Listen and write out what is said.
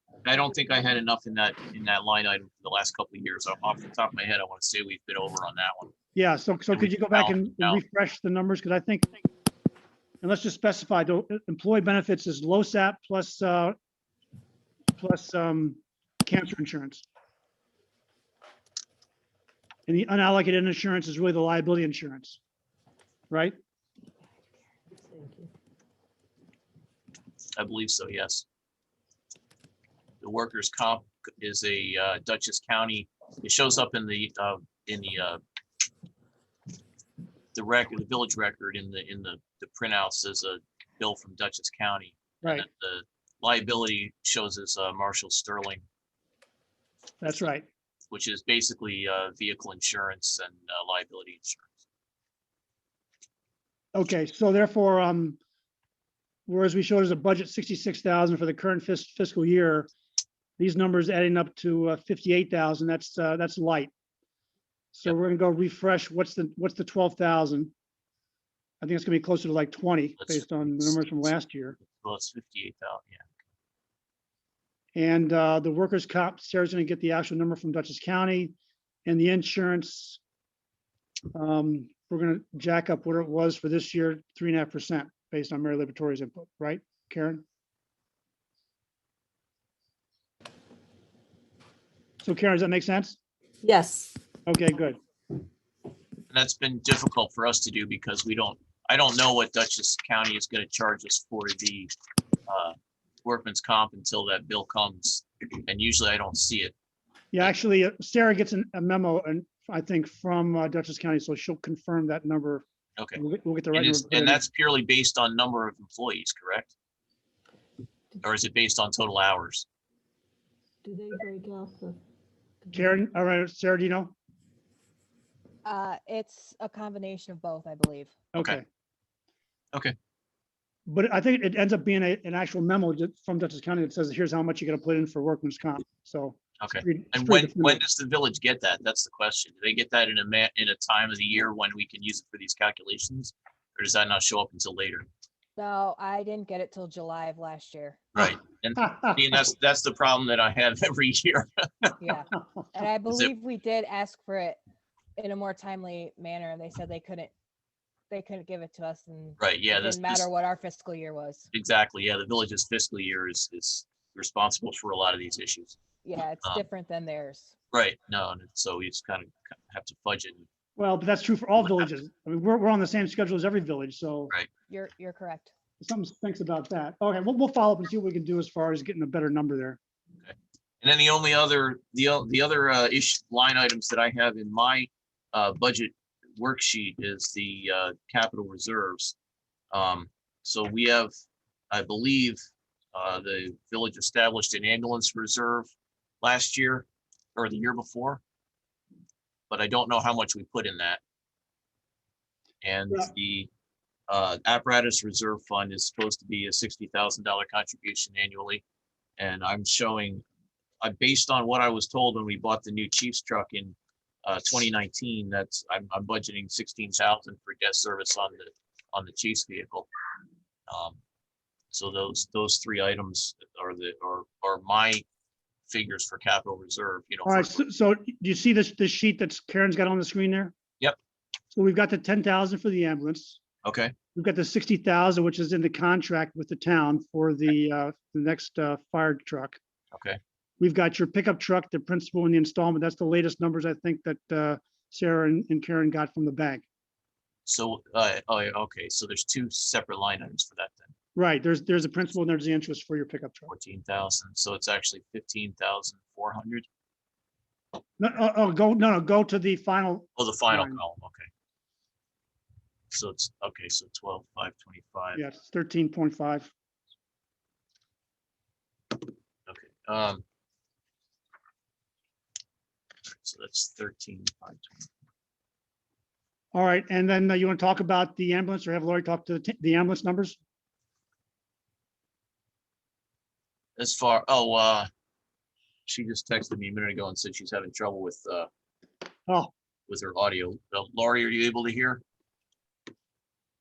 I don't think I had enough in that, in that line item for the last couple of years. Off- Off the top of my head, I want to say we've been over on that one. Yeah, so, so And could we you go back balance and it out. refresh the numbers? Because I think, and let's just specify, the uh, employee benefits is LoSAP plus, uh, plus, um, cancer insurance. And the unallocated insurance is really the liability insurance, right? I believe so, yes. The workers' comp is a uh, Dutchess County, it shows up in the, uh, in the, uh, the record, the village record in the, in the, the printouts as a bill from Dutchess County. Right, And The liability shows as uh, Marshall Sterling, that's right. which is basically uh, vehicle insurance and uh, liability insurance. Okay, so therefore, um, whereas we showed as a budget sixty-six thousand for the current fis- fiscal year, these numbers adding up to uh, fifty-eight thousand, that's, uh, that's light. So Yep. we're gonna go refresh, what's the, what's the twelve thousand? I think it's gonna be closer to like twenty, Let's- based on the numbers from last year. Well, it's fifty-eight thousand, yeah. And uh, the workers' comp, Sarah's gonna get the actual number from Dutchess County and the insurance. um, We're gonna jack up what it was for this year, three and a half percent based on Mary Liberatore's input, right, Karen? So Karen, does that make sense? Yes, Okay, good. And that's been difficult for us to do because we don't, I don't know what Dutchess County is gonna charge us for the uh, workman's comp until that bill comes. And usually I don't see it. Yeah, actually, uh, Sarah gets an- a memo and I think from uh, Dutchess County, so she'll confirm that number. Okay. We'll get- we'll get the right. And it's- number. and that's purely based on number of employees, correct? Or is it based on total hours? Do they break out the? Karen, all right, Sarah, do you know? Uh, it's a combination of both, I believe. Okay. Okay. Okay. But I think it ends up being a, an actual memo ju- from Dutchess County that says, here's how much you're gonna put in for workman's comp, so. Okay. it's pretty- it's And when, pretty when definitive. does the village get that? That's the question. Do they get that in a ma, in a time of the year when we can use it for these calculations? Or does that not show up until later? No, I didn't get it till July of last year. Right. I mean, that's, that's the problem that I have every year. Yeah. And I Is it- believe we did ask for it in a more timely manner and they said they couldn't, they couldn't give it to us and Right, yeah, it that's, didn't matter what our fiscal year was. exactly, yeah, the village's fiscal year is, is responsible for a lot of these issues. Yeah, it's Um, different than theirs. Right, no, and so we just kind of have to fudge it. Well, but that's true for all villages. I mean, we're, we're on the same schedule as every village, so Right. You're, you're correct. something thinks about that. Okay, we'll, we'll follow up and see what we can do as far as getting a better number there. And then the only other, the, o- the other uh, ish, line items that I have in my uh, budget worksheet is the uh, capital reserves. Um, So we have, I believe, uh, the village established an ambulance reserve last year or the year before. But I don't know how much we put in that. And Yeah. the uh, apparatus reserve fund is supposed to be a sixty thousand dollar contribution annually. And I'm showing I, based on what I was told when we bought the new Chiefs truck in uh, 2019, that's, I'm, I'm budgeting 16,000 for debt service on the, on the Chiefs vehicle. Um, So those, those three items are the, are, are my figures for capital reserve, you know. All right, for- so, so do you see this, this sheet that's Karen's got on the screen there? Yep. So we've got the ten thousand for the ambulance. Okay, We've got the sixty thousand, which is in the contract with the town for the, uh, the next, uh, fire truck. okay, We've got your pickup truck, the principal and the installment. That's the latest numbers I think that uh, Sarah and and Karen got from the bank. so, uh, oh, yeah, okay, so there's two separate line items for that then, Right, there's, there's a principal and there's the interest for your pickup truck. 14,000, so it's actually 15,400. No, oh, oh, go, no, no, go to the final, Oh, the final Fine. column, okay. So it's, okay, so 12, 525. yes, thirteen point five. Okay, um. So that's thirteen, five, twenty. All right, and then uh, you want to talk about the ambulance or have Lori talk to the t- the ambulance numbers? As far, oh, uh, she just texted me a minute ago and said she's having trouble with, uh, Oh, with her audio. Uh, Laurie, are you able to hear?